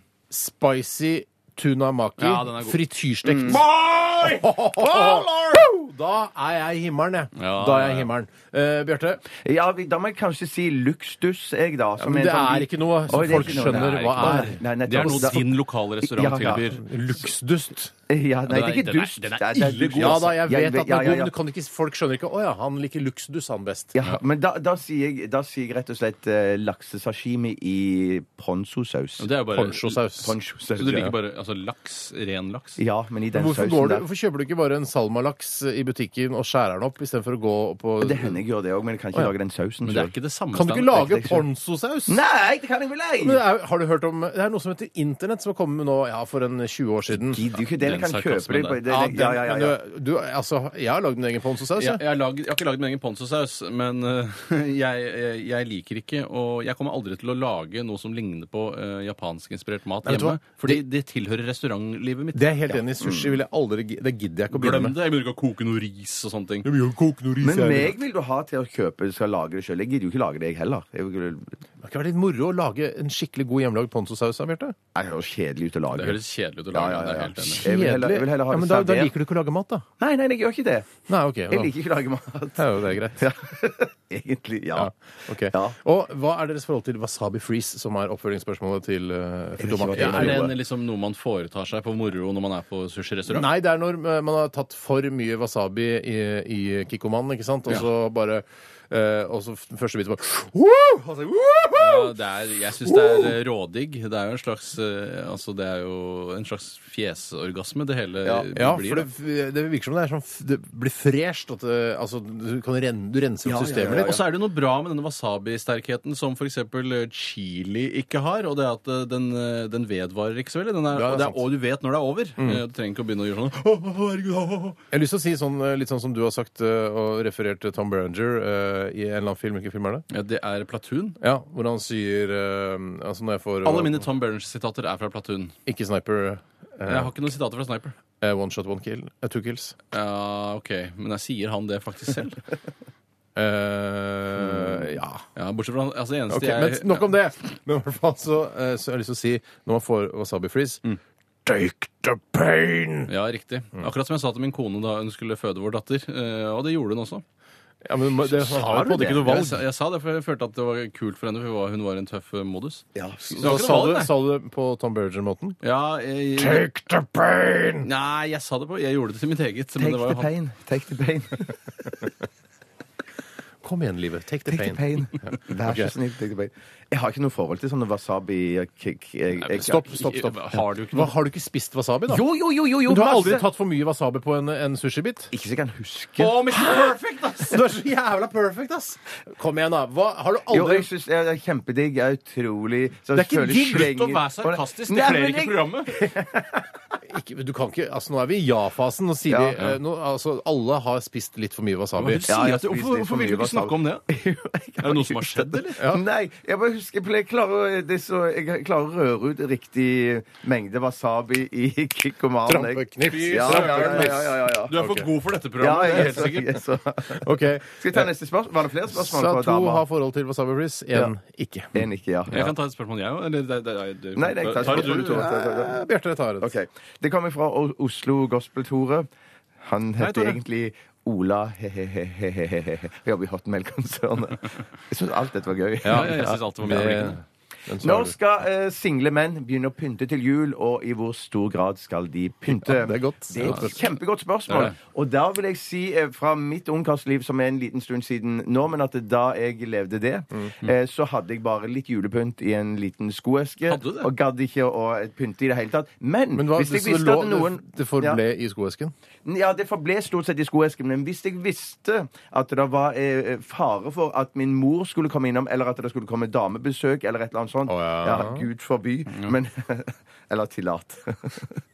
Spicy tuna maki. Ja, den er god. frityrstekt. Mm. Woo! Da er jeg i himmelen, jeg. Ja, da er jeg ja, i ja. himmelen. Eh, Bjarte, Ja, vi, da må jeg kanskje si luksduss, jeg, da. som men det sånn- er ikke noe som Oi, det er folk ikke noe. skjønner Det er hva ikke er. Nei, nettopp. Det er noe Da- din lokale restaurant Ja, ja. tilbyr. Luksdust. Ja, nei, Den det er- er ikke den er- dust. den er Det det ille god, Ja da, jeg vet at den ja, er ja, god, ja. men du kan ikke, folk skjønner ikke Å ja, han liker luksdus han best. Ja, men da, da, sier jeg, da sier jeg rett og slett eh, laksesashimi i ponzosaus. Det er jo bare Ponchosaus. Så Ponchosaus, du liker ja. bare altså, laks? Ren laks? Ja, men i den Hvorfor, sausen går du, der. hvorfor kjøper du ikke bare en salmalaks eh, i butikken og skjærer den opp istedenfor å gå på Det hender jeg gjør det òg, men jeg kan ikke Å, ja. lage den sausen Men det er selv. ikke det samme. Kan du ikke Stein. lage Det er ikke- ponzosaus? Nei, det kan jeg vel Men det ei! er, har du hørt om Det er noe som heter internett, som har kommet nå ja, for en 20 år siden. Gidder jo ikke det. Jeg kan Den kjøpe det på sarkasmen det, Ja, det, den- ja, ja, ja, ja. men Du, du, altså, jeg har lagd min egen ponzosaus. Jeg, jeg. jeg, har lag- jeg har ikke lagd min egen ponzosaus, men eh, jeg, jeg, jeg liker ikke Og jeg kommer aldri til å lage noe som ligner på uh, japanskinspirert mat Nei, vet du hjemme. hva? Fordi det tilhører restaurantlivet mitt. Det er jeg helt enig i. Sushi vil jeg aldri gi- Det gidder jeg ikke å begynne Glem med. det. Jeg begynner ikke å koke noe ris og sånne ting. Men meg vil du ha til å kjøpe skal lage det sjøl. Jeg gidder jo ikke lage det, jeg heller. Jeg vil- Det har ikke vært litt moro å lage en skikkelig god hjemmelagd ponzosaus? da, Bjarte? Nei, det høres kjedelig ut å Det lage. høres kjedelig ut å Ja, lage. ja, det er ja. jeg helt enig. Jeg vil i. heller- jeg vil heller ha ja, det men da, da servert. liker du ikke å lage mat, da? Nei, nei, jeg gjør ikke det. Nei, OK. Da. Jeg liker ikke å lage mat. Ja, jo, det er greit. Ja. Egentlig, ja. Ja, ok. Ja. Og hva er deres forhold til wasabi freeze, som er oppfølgingsspørsmålet til uh, vet ikke hva det Ja, er det noe. en, liksom noe man foretar seg på moro når man er på sushirestaurant? Nei, det er når eh, man har tatt for mye wasabi i, i Kikkoman, ikke sant? Og så bare eh, Og så f- første biten bare «Woo!» Og så, «Woo!» Ja, det er, jeg syns det er eh, rådigg. Det er jo en slags eh, altså det er jo en slags fjesorgasme, det hele Ja. blir. Ja, for da. det, f- det virker som det er sånn f- Det blir fresht. At det, altså, du, kan ren, du renser opp systemet Og litt. så er det noe bra med denne wasabi-sterkheten som f.eks. chili ikke har. Og det er at eh, den, eh, den vedvarer ikke så veldig. Den er, Ja, det er og, det sant. Mm. er, og du vet når det er over. Eh, Du trenger ikke å begynne å gjøre sånn «Å, å, herregud, å, å, å». Jeg har lyst til å si sånn, eh, litt sånn som du har sagt eh, og referert til Tom Berenger eh, i en eller annen film. Hvilken film er det? Ja, det er Platoon. Ja, Hvor han sier eh, altså når jeg får Alle mine Tom Berners-sitater er fra Platoon. Ikke sniper. eh, Jeg har ikke noen sitater fra Sniper. eh, one shot, one kill. eh, two kills. Ja, OK. Men jeg sier han det faktisk selv. Eh, Ja. Ja, Bortsett fra han- altså, det eneste Mm. Ok, jeg men Nok om det. Men i hvert fall så, eh, så har jeg lyst til å si, når man får wasabi freeze Take the pain! Ja, riktig. Mm. Akkurat som jeg sa til min kone da hun skulle føde vår datter. eh, Og det gjorde hun også. Ja, men man- det man har jo på en måte ikke noe Jeg, valg. sa- jeg sa det, for jeg følte at det var kult for henne, for hun var- hun var en tøff eh, modus. ja. har Så, ikke noe sa, valg, du, nei. sa du det på Tom Berger-måten? Ja, jeg, Take the pain! Nei, jeg sa det på Jeg gjorde det til mitt eget. Men Take det var the jo han. pain. Take the pain. Kom igjen, livet. Take the Take the pain. pain. Vær så Ok. snill, take the pain. Jeg har ikke noe forhold til sånne wasabi kick jeg, jeg, Stopp, stopp, stopp. Har du ikke Hva, har du ikke spist wasabi, da? Jo, jo, jo, jo, jo Men du har aldri masse. tatt for mye wasabi på en, en sushibit? Ikke så jeg kan huske. Perfect, ass! Du er så jævla perfect, ass! Kom igjen, da. Hva, har du Jo, aldri jeg synes det er kjempedigg. Jeg er utrolig så Det er ikke føler digg. slengen- Slutt å være sarkastisk. Det Nei, kler men ikke jeg- programmet. ikke, Du kan ikke Altså, nå er vi i ja-fasen. Nå sier Ja. de eh, nå, Altså, alle har spist litt for mye wasabi. Hva vil du si Ja, jeg at du- spiser Hvorfor, litt for hvorfor vil du mye ikke snakke om det? Jo, jeg kan Er det noe ikke som har huske skjedd, eller? Nei. Jeg bare husker jeg pleier- klarer, å- det er så, jeg klarer å røre ut riktig mengde wasabi i kikkomanen. Trampeknips. Ja, ja, ja, ja, ja, ja, ja. Du er for Ok. god for dette Ja, programmet. jeg, det er er helt så, jeg, sikkert. er så. OK. Skal vi ta neste spørsmål? Var det flere spørsmål Sa fra to dama? har forhold til wasabi freeze, én ikke. En ikke, ja. Jeg kan ta et spørsmål, jeg òg. Eller det- det- det- det- Nei, nei, ta et Tar spørsmål, du- Tore. Eh, Bjarte tar det. Ok. Det kommer fra O- Oslo Gospel-Tore. Han heter Tore. egentlig Ola he-he-he-he-he. Jobber i Hotmail-konsernet. Jeg syns alt dette var gøy. Ja, jeg syns alltid var Det- mye den svarer Når du. skal eh, single menn begynne å pynte til jul, og i hvor stor grad skal de pynte? Ja, det er godt. Det er Ja. et kjempegodt spørsmål. Det er det. Og da vil jeg si, eh, fra mitt ungkarsliv, som er en liten stund siden nå, men at da jeg levde det, Mm. eh, så hadde jeg bare litt julepynt i en liten skoeske. Hadde du det? Og gadd ikke å pynte i det hele tatt. Men, Men hva, hvis jeg så det, visste lå, at noen det, det forble i skoesken? ja, det forble stort sett i skoesken, men hvis jeg visste at det var eh, fare for at min mor skulle komme innom, eller at det skulle komme damebesøk, eller et eller annet sånt Å, ja. Gud forby, men Eller tillat.